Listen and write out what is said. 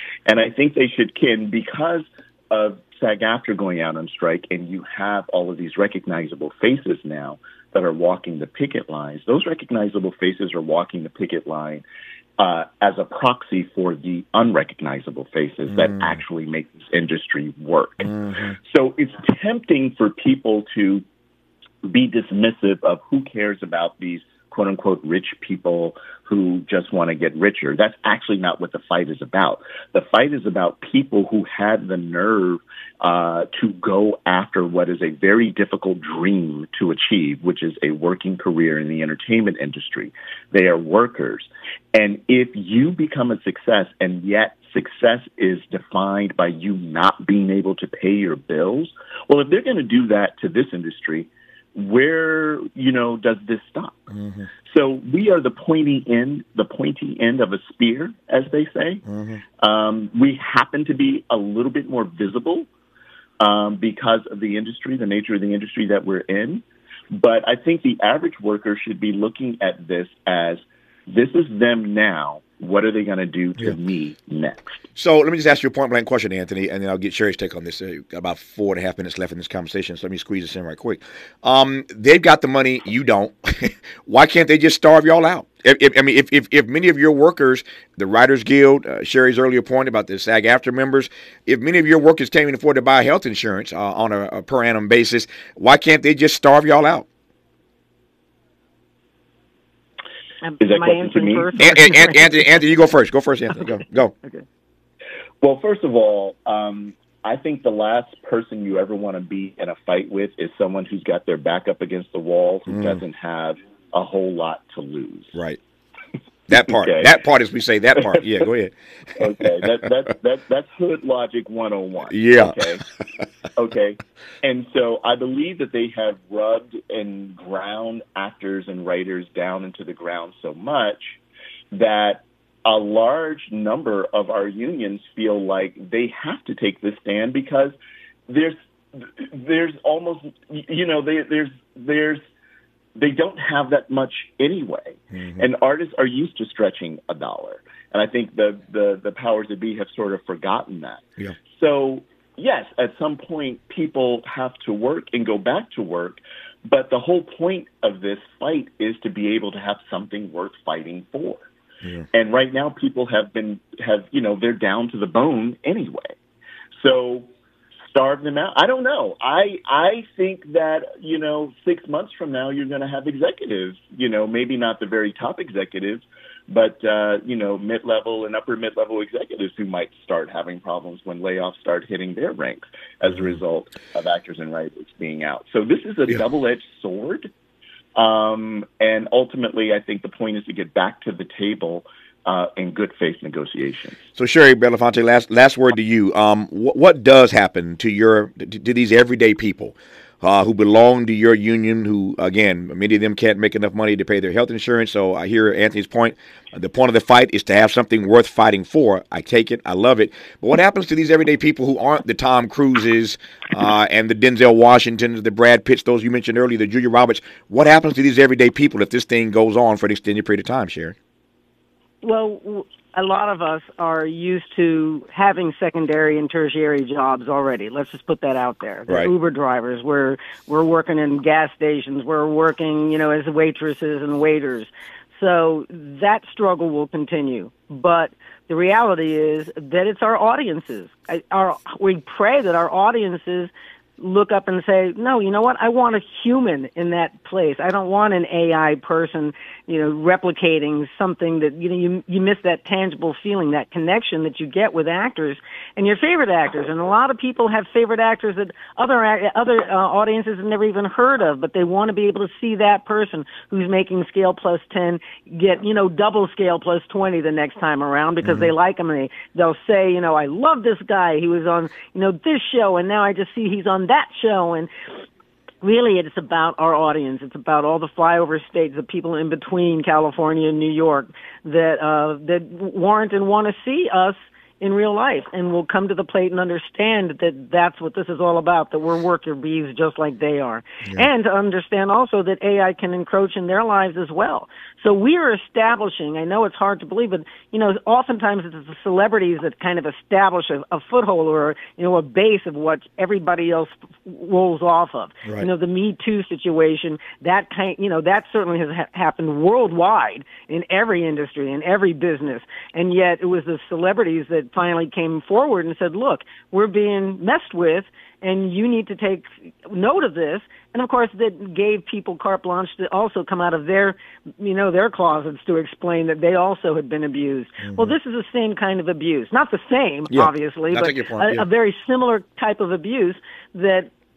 And I think they should can because of SAG-AFTRA going out on strike and you have all of these recognizable faces now that are walking the picket lines, those recognizable faces are walking the picket line uh, as a proxy for the unrecognizable faces mm. that actually make this industry work. Mm-hmm. So it's tempting for people to be dismissive of who cares about these quote unquote rich people who just want to get richer. That's actually not what the fight is about. The fight is about people who had the nerve uh, to go after what is a very difficult dream to achieve, which is a working career in the entertainment industry. They are workers. And if you become a success and yet success is defined by you not being able to pay your bills, well, if they're going to do that to this industry, where you know does this stop? Mm-hmm. So we are the pointy end, the pointy end of a spear, as they say. Mm-hmm. Um, we happen to be a little bit more visible um, because of the industry, the nature of the industry that we're in. But I think the average worker should be looking at this as this is them now what are they going to do to yeah. me next? So let me just ask you a point blank question, Anthony, and then I'll get Shari's take on this. Uh, got about four and a half minutes left in this conversation, so let me squeeze this in right quick. Um, they've got the money, you don't. Why can't they just starve y'all out? If, if, I mean, if, if, if many of your workers, the Writers Guild, uh, Shari's earlier point about the SAG-AFTRA members, if many of your workers can't even afford to buy health insurance uh, on a, a per annum basis, why can't they just starve y'all out? Is that question to me? First? Anthony, Anthony, you go first. Go first, Anthony. Go. Go. okay. Well, first of all, um, I think the last person you ever want to be in a fight with is someone who's got their back up against the wall, who mm. doesn't have a whole lot to lose. Right. That part. okay. That part, as we say, that part. Yeah, go ahead. okay, that, that, that, that's hood logic 101. Yeah. Okay. okay. And so I believe that they have rubbed and ground actors and writers down into the ground so much that a large number of our unions feel like they have to take this stand because there's there's almost you know they, there's there's they don't have that much anyway. Mm-hmm. And artists are used to stretching a dollar. And I think the, the, the powers that be have sort of forgotten that. Yeah. So, yes, at some point, people have to work and go back to work. But the whole point of this fight is to be able to have something worth fighting for. Yeah. And right now, people have been, have, you know, they're down to the bone anyway. So starve them out? I don't know. I I think that you know six months from now you're going to have executives. You know, maybe not the very top executives, but uh, you know mid level and upper mid level executives who might start having problems when layoffs start hitting their ranks as a mm-hmm. result of actors and writers being out. So this is a yeah. double edged sword. Um, and ultimately, I think the point is to get back to the table uh, in good faith negotiations. So, Shari Belafonte, last last word to you. Um, wh- what does happen to your to, to these everyday people uh, who belong to your union? Who, again, many of them can't make enough money to pay their health insurance. So, I hear Anthony's point. The point of the fight is to have something worth fighting for. I take it. I love it. But what happens to these everyday people who aren't the Tom Cruises uh, and the Denzel Washingtons, the Brad Pitts, those you mentioned earlier, the Julia Roberts? What happens to these everyday people if this thing goes on for an extended period of time, Shari? Well, a lot of us are used to having secondary and tertiary jobs already. Let's just put that out there. The right. Uber drivers, we're we're working in gas stations, we're working, you know, as waitresses and waiters. So that struggle will continue. But the reality is that it's our audiences. Our, we pray that our audiences look up and say, no, you know what? I want a human in that place. I don't want an AI person, you know, replicating something that, you know, you, you miss that tangible feeling, that connection that you get with actors and your favorite actors. And a lot of people have favorite actors that other, other uh, audiences have never even heard of, but they want to be able to see that person who's making scale plus 10 get, you know, double scale plus 20 the next time around because mm-hmm. they like him and they, they'll say, you know, I love this guy. He was on, you know, this show and now I just see he's on that show and really it's about our audience. It's about all the flyover states the people in between california and new york that uh that warrant and want to see us in real life and will come to the plate and understand that that's what this is all about, that we're worker bees just like they are. Yeah. And to understand also that AI can encroach in their lives as well. So we are establishing, I know it's hard to believe, but, you know, oftentimes it's the celebrities that kind of establish a, a foothold or, you know, a base of what everybody else rolls off of. Right. You know, the Me Too situation, that kind, you know, that certainly has ha- happened worldwide in every industry, in every business. And yet it was the celebrities that finally came forward and said, look, we're being messed with and you need to take note of this. And of course, that gave people carte blanche to also come out of their, you know, their closets to explain that they also had been abused. Mm-hmm. Well, this is the same kind of abuse. Not the same, yeah, obviously, but a, yeah. a very similar type of abuse that